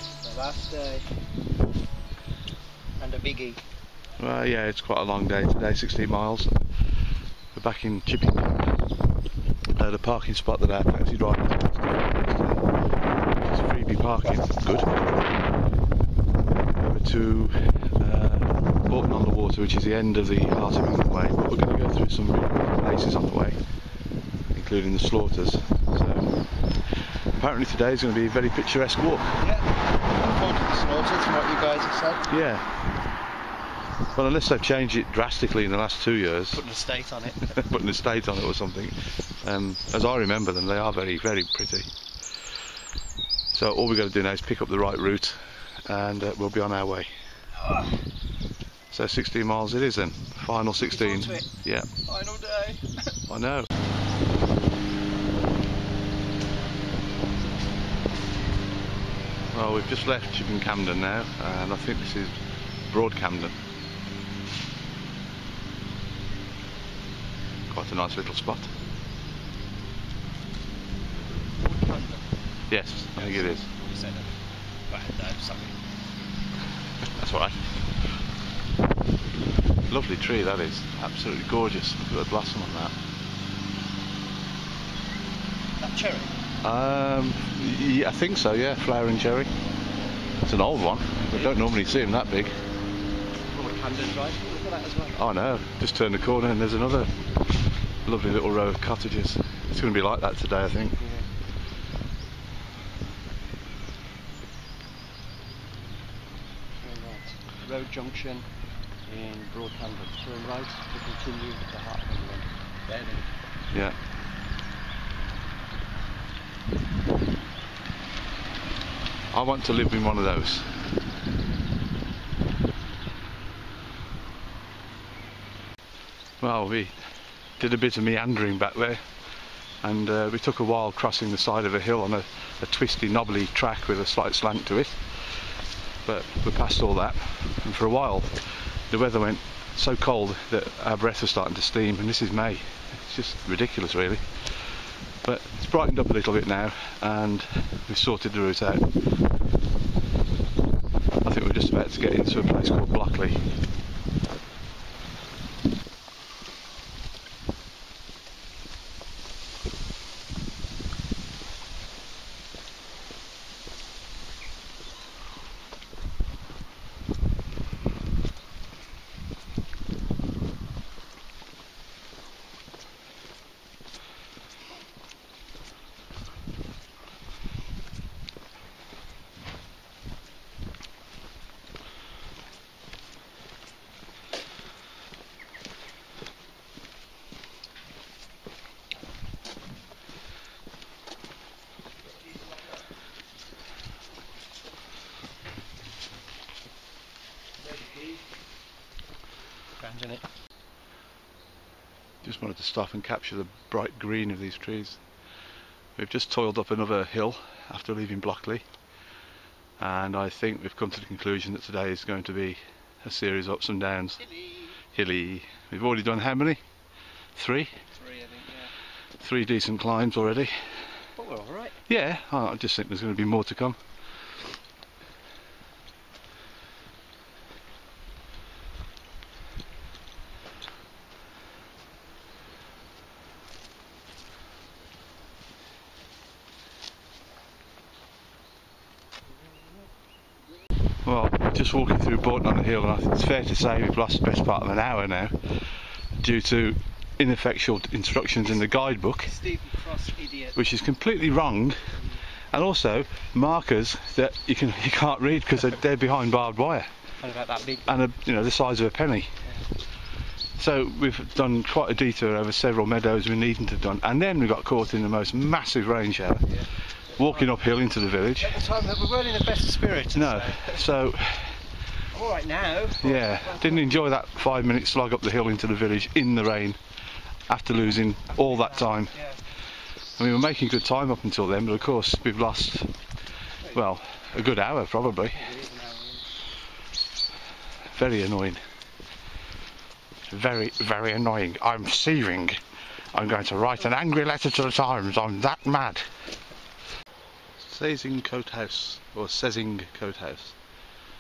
The last day. And a biggie. Well, yeah, it's quite a long day today, 16 miles. We're back in Chipping uh, the parking spot that taxi driver took to. It's freebie parking, good. Over to uh, Bourton on the Water, which is the end of the Heart of England Way, but we're going to go through some really places on the way, including the slaughters. Apparently today is going to be a very picturesque walk. Yeah. Look forward the slaughters from what you guys have said. Yeah. Well, unless they've changed it drastically in the last two years, Put an estate on it. putting a state on it or something. Um, as I remember them, they are very, very pretty. So all we've got to do now is pick up the right route, and uh, we'll be on our way. So 16 miles it is then. Final 16. Yeah, Final day. I know. We've just left Chipping Campden now, and I think this is Broad Campden. Quite a nice little spot. Yes, I think it is. That's said it. Right, no, sorry. That's right. Lovely tree that is. Absolutely gorgeous. Look at the blossom on that. That cherry. Um, yeah, I think so. Yeah, flowering cherry. It's an old one. We don't normally see them that big. Broad Campden Drive. Look that as well. Oh no! Just turn the corner and there's another lovely little row of cottages. It's going to be like that today, I think. Right. Road junction in Broad Campden. Turn right to continue to the heart of England. Yeah. I want to live in one of those. Well, we did a bit of meandering back there, and uh, we took a while crossing the side of a hill on a, a twisty, knobbly track with a slight slant to it. But we passed all that, and for a while the weather went so cold that our breath was starting to steam, and this is May. It's just ridiculous, really. But it's brightened up a little bit now, and we've sorted the route out. I think we're just about to get into a place called Blockley. Grand, it? Just wanted to stop and capture the bright green of these trees. We've just toiled up another hill after leaving Blockley, and I think we've come to the conclusion that today is going to be a series of ups and downs. Hilly. Hilly. We've already done how many? Three? Three, I think, yeah. Three decent climbs already. But we're alright. Yeah, I just think there's going to be more to come. Well, just walking through Bourton on the hill, and it's fair to say we've lost the best part of an hour now due to ineffectual instructions in the guidebook Cross, which is completely wrong, and also markers that you can you can't read because they're, they're behind barbed wire And about that big. and a, you know the size of a penny. So we've done quite a detour over several meadows we needn't have done, and then we got caught in the most massive rain shower, Yeah. Walking uphill into the village. At the time that we weren't in the best of spirits. No, so I'm alright now. yeah, didn't enjoy that five minute slog up the hill into the village in the rain after losing all that time. Yeah. mean, we're making good time up until then, but of course we've lost, well, a good hour probably. It is now. Very annoying. Very, very annoying. I'm seething. I'm going to write an angry letter to the Times. I'm that mad. Sazing Coat House, or Sezing Coat House.